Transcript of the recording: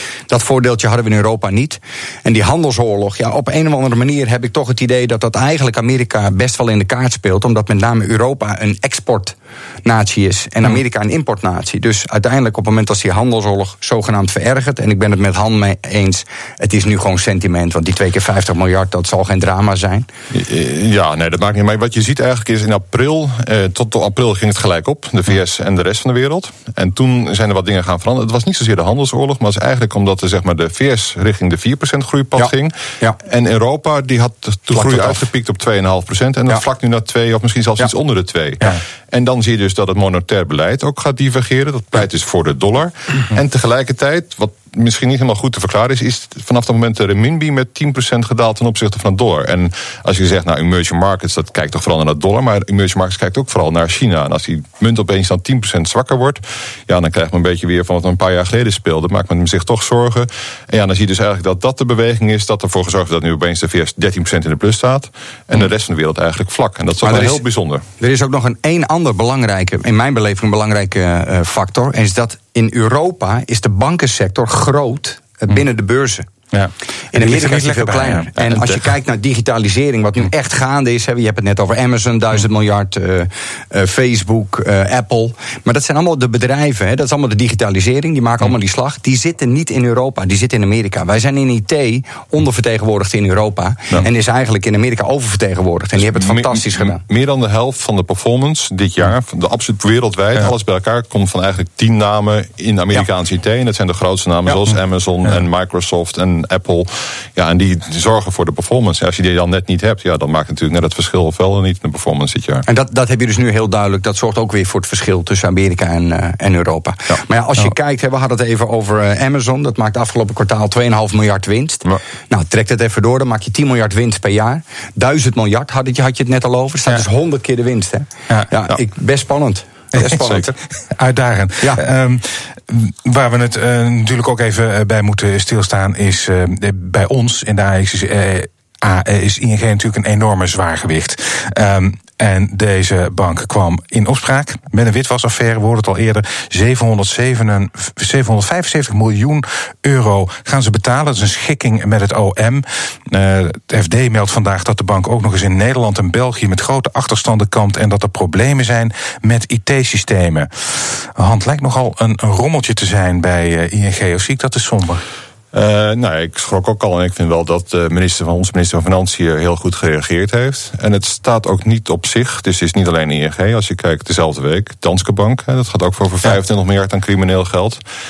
Dat voordeeltje hadden we in Europa niet. En die handelsoorlog, ja, op een of andere manier heb ik toch het idee dat dat eigenlijk Amerika best wel in de kaart speelt. Omdat met name Europa een exportnatie is en Amerika een importnatie. Dus uiteindelijk op het moment dat die handelsoorlog zogenaamd verergert. En ik ben het met Han mee eens. Het is nu gewoon sentiment. Want die twee keer 50 miljard, dat zal geen drama zijn. Ja, nee, dat maakt niet. Maar wat je ziet eigenlijk is in april. Eh, tot april ging het gelijk op. De VS en de rest van de wereld. En toen zijn er wat dingen gaan veranderen. Het was niet zozeer de handelsoorlog. Maar het is eigenlijk omdat de, zeg maar, de VS richting de 4% groeipad ja. ging. Ja. En Europa die had de groei uitgepiekt op 2,5%. En dat ja. vlak nu naar 2 of misschien zelfs iets onder de 2. En dan zie je dus dat het monetair beleid ook gaat divergeren. Dat pleit dus voor de dollar. En tegelijkertijd, wat misschien niet helemaal goed te verklaren is, is vanaf dat moment de renminbi met 10% gedaald ten opzichte van het dollar. En als je zegt, nou, emerging markets, dat kijkt toch vooral naar de dollar, maar emerging markets kijkt ook vooral naar China. En als die munt opeens dan 10% zwakker wordt, ja, dan krijgt men een beetje weer van wat een paar jaar geleden speelde. Maakt men zich toch zorgen. En ja, dan zie je dus eigenlijk dat dat de beweging is dat ervoor gezorgd dat nu opeens de VS 13% in de plus staat en de rest van de wereld eigenlijk vlak. En dat is ook wel heel bijzonder. Er is ook nog een één ander belangrijke, in mijn beleving een belangrijke uh, factor, en is dat in Europa is de bankensector groot binnen de beurzen. Ja. In Amerika is het veel kleiner. Ja. En als je kijkt naar digitalisering, wat nu echt gaande is. Hè, je hebt het net over Amazon, duizend miljard, uh, uh, Facebook, uh, Apple. Maar dat zijn allemaal de bedrijven. Hè, dat is allemaal de digitalisering. Die maken allemaal die slag. Die zitten niet in Europa, die zitten in Amerika. Wij zijn in IT ondervertegenwoordigd in Europa. Ja. En is eigenlijk in Amerika oververtegenwoordigd. En die hebben het fantastisch gedaan. Meer dan de helft van de performance dit jaar, de absoluut wereldwijd, alles bij elkaar, komt van eigenlijk tien namen in Amerikaanse IT. En dat zijn de grootste namen zoals Amazon en Microsoft en Apple. Ja, en die zorgen voor de performance. Als je die dan net niet hebt, ja, dan maakt natuurlijk net het verschil of wel niet de performance dit jaar. En dat, dat heb je dus nu heel duidelijk. Dat zorgt ook weer voor het verschil tussen Amerika en, uh, en Europa. Ja. Maar ja, als je ja. kijkt, we hadden het even over uh, Amazon. Dat maakt afgelopen kwartaal 2,5 miljard winst. Nou, trek het even door, dan maak je 10 miljard winst per jaar. 1000 miljard had je, had je het net al over. Dat staat dus 100 keer de winst. Hè? Ja, ik, best spannend. Spannend. Uitdagend. Ja. Ehm, waar we het eh, natuurlijk ook even eh, bij moeten stilstaan is eh, bij ons in de AX A- eh, is ING natuurlijk een enorme zwaargewicht. Ehm, en deze bank kwam in opspraak met een witwasaffaire. We hoorden het al eerder. 707 775 miljoen euro gaan ze betalen. Dat is een schikking met het OM. Eh, het FD meldt vandaag dat de bank ook nog eens in Nederland en België met grote achterstanden kampt. En dat er problemen zijn met IT-systemen. Hand lijkt nogal een, rommeltje te zijn bij eh, ING. Of zie ik dat te somber? Eh, nou, ik schrok ook al en ik vind wel dat de minister van onze minister van Financiën heel goed gereageerd heeft. En het staat ook niet op zich. Dus het is niet alleen ING. Als je kijkt dezelfde week, Danske Bank, dat gaat ook voor over 25 miljard aan crimineel geld.